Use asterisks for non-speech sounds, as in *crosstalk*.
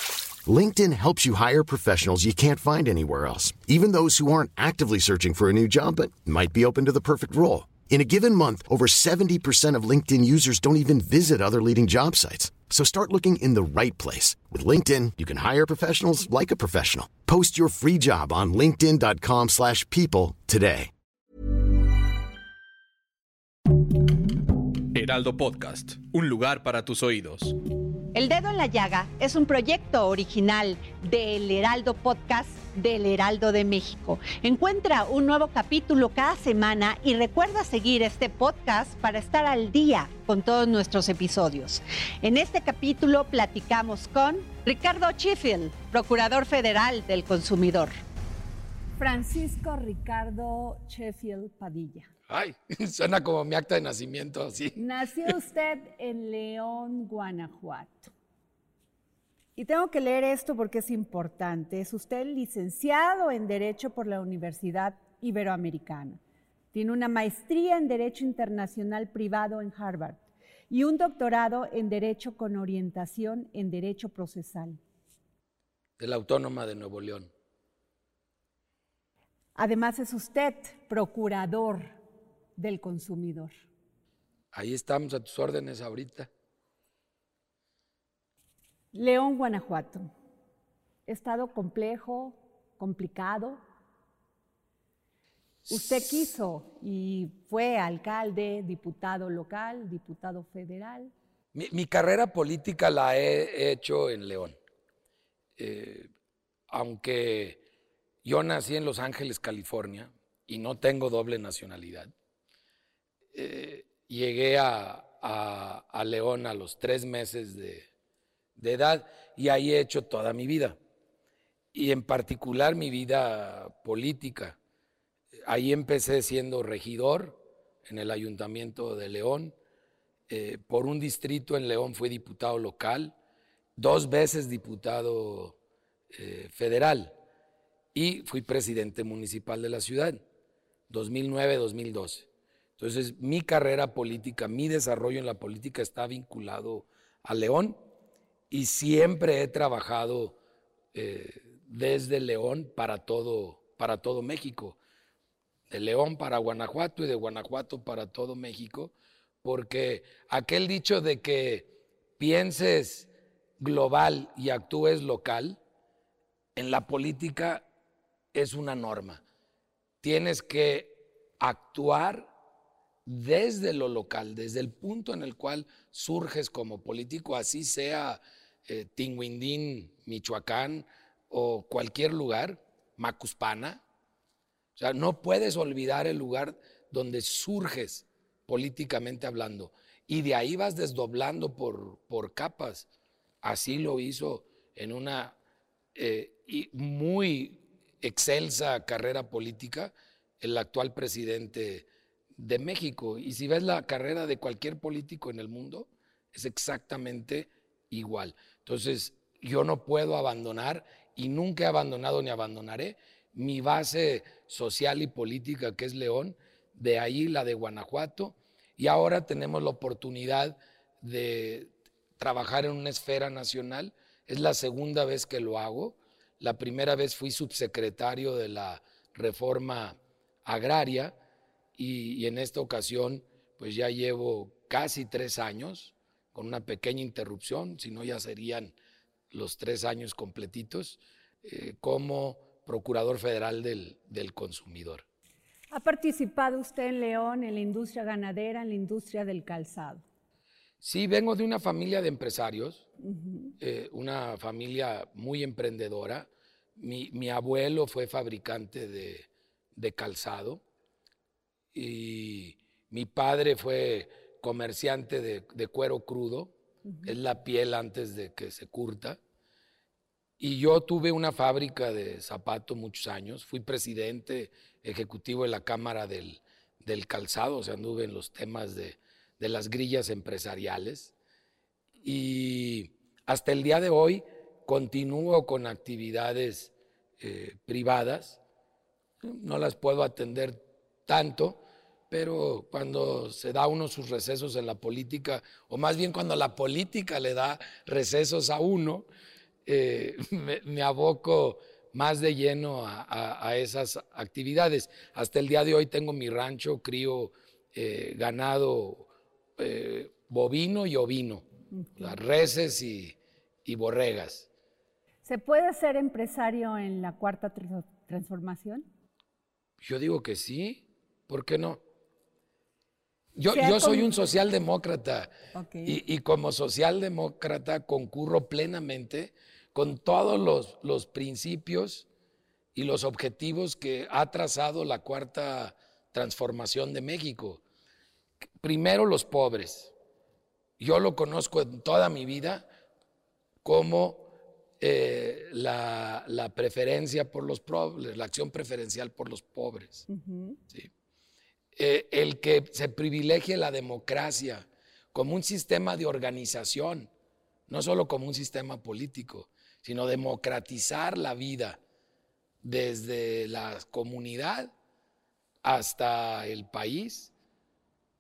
LinkedIn helps you hire professionals you can't find anywhere else, even those who aren't actively searching for a new job but might be open to the perfect role. In a given month, over 70% of LinkedIn users don't even visit other leading job sites. So start looking in the right place. With LinkedIn, you can hire professionals like a professional. Post your free job on linkedin.com slash people today. Heraldo Podcast, un lugar para tus oídos. El Dedo en la Llaga es un proyecto original del Heraldo Podcast del Heraldo de México. Encuentra un nuevo capítulo cada semana y recuerda seguir este podcast para estar al día con todos nuestros episodios. En este capítulo platicamos con Ricardo Sheffield, Procurador Federal del Consumidor. Francisco Ricardo Sheffield Padilla. Ay, *laughs* suena como mi acta de nacimiento, sí. Nació usted en León, Guanajuato. Y tengo que leer esto porque es importante. Es usted licenciado en Derecho por la Universidad Iberoamericana. Tiene una maestría en Derecho Internacional Privado en Harvard y un doctorado en Derecho con orientación en Derecho Procesal. De la Autónoma de Nuevo León. Además es usted procurador del consumidor. Ahí estamos a tus órdenes ahorita. León, Guanajuato. Estado complejo, complicado. Usted quiso y fue alcalde, diputado local, diputado federal. Mi, mi carrera política la he hecho en León. Eh, aunque yo nací en Los Ángeles, California, y no tengo doble nacionalidad, eh, llegué a, León a los tres meses de, de edad y ahí he hecho toda mi vida. Y en particular mi vida política. Ahí empecé siendo regidor en el Ayuntamiento de León. Eh, por un distrito en León fui diputado local, dos veces diputado eh, federal y fui presidente municipal de la ciudad, 2009-2012. Entonces mi carrera política, mi desarrollo en la política está vinculado a León y siempre he trabajado eh, desde León para todo, para todo México, de León para Guanajuato y de Guanajuato para todo México, porque aquel dicho de que pienses global y actúes local, en la política es una norma. Tienes que actuar desde lo local, desde el punto en el cual surges como político, así sea eh, Tinguindín, Michoacán o cualquier lugar, Macuspana. O sea, no puedes olvidar el lugar donde surges políticamente hablando. Y de ahí vas desdoblando por, por capas. Así lo hizo en una eh, muy excelsa carrera política el actual presidente de México. Y si ves la carrera de cualquier político en el mundo, es exactamente igual. Entonces, yo no puedo abandonar y nunca he abandonado ni abandonaré mi base social y política que es León, de ahí la de Guanajuato, y ahora tenemos la oportunidad de trabajar en una esfera nacional. Es la segunda vez que lo hago. La primera vez fui subsecretario de la reforma agraria y, y en esta ocasión pues ya llevo casi tres años con una pequeña interrupción, si no ya serían los tres años completitos, eh, como Procurador Federal del, del Consumidor. ¿Ha participado usted en León en la industria ganadera, en la industria del calzado? Sí, vengo de una familia de empresarios, eh, una familia muy emprendedora. Mi, mi abuelo fue fabricante de, de, calzado y mi padre fue comerciante de, de cuero crudo, es la piel antes de que se curta. Y yo tuve una fábrica de zapatos muchos años, fui presidente ejecutivo de la Cámara del, del Calzado, o sea, anduve en los temas de, de, las grillas empresariales. Y hasta el día de hoy continúo con actividades eh, privadas, no las puedo atender tanto, pero cuando se da uno sus recesos en la política, o más bien cuando la política le da recesos a uno, eh, *laughs* me, aboco más de lleno a, esas actividades. Hasta el día de hoy tengo mi rancho, crío eh, ganado eh, bovino y ovino, las reses y, y, borregas. ¿Se puede ser empresario en la cuarta transformación? Yo digo que sí, ¿por qué no? Yo, yo soy un socialdemócrata y, y, como socialdemócrata concurro plenamente con todos los, los principios y los objetivos que ha trazado la cuarta transformación de México. Primero los pobres. Yo lo conozco en toda mi vida como eh, la, preferencia por los pobres, la acción preferencial por los pobres. Eh, el que se privilegie la democracia como un sistema de organización, no solo como un sistema político, sino democratizar la vida desde la comunidad hasta el país,